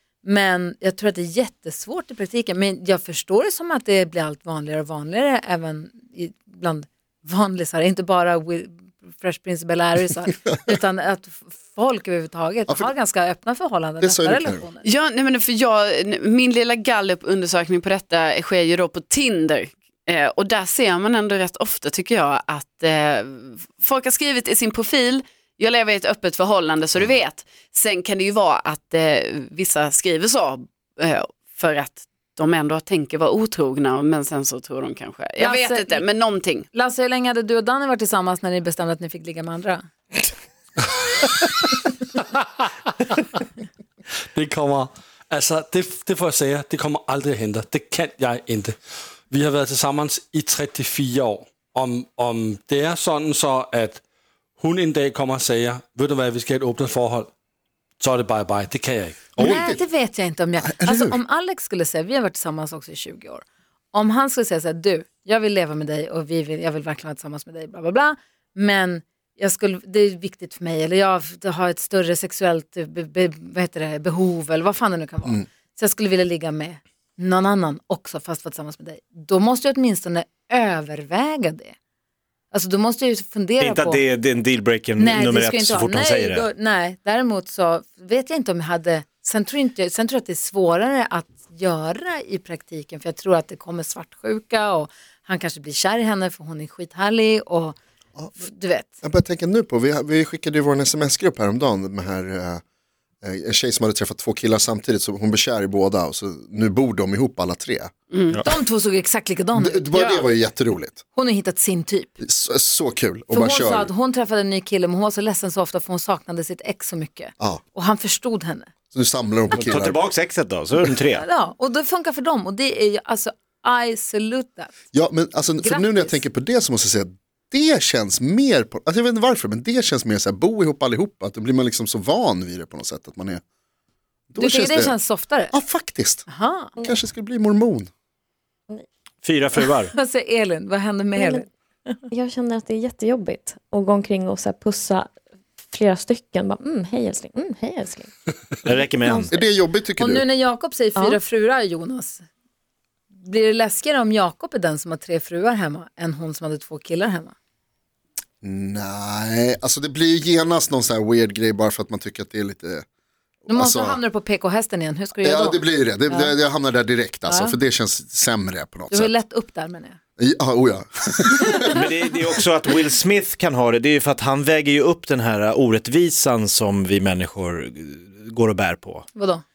Men jag tror att det är jättesvårt i praktiken. Men jag förstår det som att det blir allt vanligare och vanligare även i, bland vanlisar. Inte bara Will, Fresh Prince bel Airisar, utan att f- folk överhuvudtaget Ja, för- har ganska öppna förhållanden, Det sa öppna ju Karo. relationer. Ja, nej men för jag, min lilla gallupundersökning på detta sker ju då på Tinder. Eh, och där ser man ändå rätt ofta tycker jag att eh, folk har skrivit i sin profil, jag lever i ett öppet förhållande så du vet. Sen kan det ju vara att eh, vissa skriver så eh, för att de ändå tänker vara otrogna men sen så tror de kanske, jag Lasse, vet inte, men någonting. Lasse, hur länge hade du och Danny varit tillsammans när ni bestämde att ni fick ligga med andra? Det kommer, altså det, det får jeg sige, det kommer aldrig at hente. Det kan jeg ikke. Vi har været sammen i 34 år. Om, om det er sådan så, at hun en dag kommer og siger, ved du hvad, vi skal have et åbnet forhold, så er det bye bye. Det kan jeg ikke. Nej, det vet jag inte om jag... Alltså, om Alex skulle säga, vi har varit tillsammans också i 20 år. Om han skulle säga så här, du, jag vill leva med dig och vi vill, jag vill verkligen vara tillsammans med dig, bla bla bla. Men jag skulle, det är viktigt för mig, eller jag har ett större sexuellt be, be, vad heter det, behov, eller vad fan det nu kan vara. Mm. Så jag skulle vilja ligga med någon annan också, fast vara tillsammans med dig. Då måste jag åtminstone överväga det. Alltså då måste jag ju fundera Inte på... att det är, det är en dealbreaker nummer ska jag ett så ha. fort han nej, säger det. då- nej, däremot så vet jag inte om jag hade, sen tror, inte, sen tror jag att det är svårare att göra i praktiken för jag tror att det kommer svartsjuka och han kanske blir kär i henne för hon är skithärlig och f- du vet. Jag börjar tänka nu på, vi, vi skickade ju vår sms-grupp häromdagen med här, eh, en tjej som hade träffat två killar samtidigt, så hon blev kär i båda och så nu bor de ihop alla tre. De två såg exakt likadana Det, ut. bara det var ju jätteroligt, Hon har hittat sin typ. så, så kul. Och För bara hon sa kör. att hon träffade en ny kille men hon var så ledsen så ofta för hon saknade sitt ex så mycket. Ja, Och han förstod henne. så nu samlar hon på Ta killar. tillbaka sexet då, så är de tre. Ja, och det funkar för dem och det är ju alltså I salute that. Ja, men alltså, för nu när jag Grattis. tänker på det så måste jag säga att det känns mer, på, alltså jag vet inte varför, men det känns mer så här, bo ihop allihopa, att då blir man liksom så van vid det på något sätt. Att man är, då Du tycker det känns softare? Ja, faktiskt. Aha. Kanske skulle bli mormon. Fyra fruar. Vad säger Alltså, Elin? Vad hände med Nej, Elin? men Jag känner att det är jättejobbigt att gå omkring och så här pussa flera stycken. Bara, mm, hej älskling, mm, hej älskling. Det räcker med en. Är det jobbigt tycker Och du? nu när Jakob säger fyra Ja. fruar, Jonas, blir det läskigare om Jakob är den som har tre fruar hemma än hon som hade två killar hemma? Nej, alltså det blir ju genast någon sån här weird grej bara för att man tycker att det är lite... Nu måste Alltså- hamna på PK-hästen igen, hur ska du göra Ja, då? det blir ju det. det, det jag hamnar där direkt alltså, Ja. för det känns sämre på något Du var sätt. lätt upp där menar jag. Ja, oh ja. Men det, det är också att Will Smith kan ha det, det är ju för att han väger ju upp den här orättvisan som vi människor eh, går och bär på. Vadå?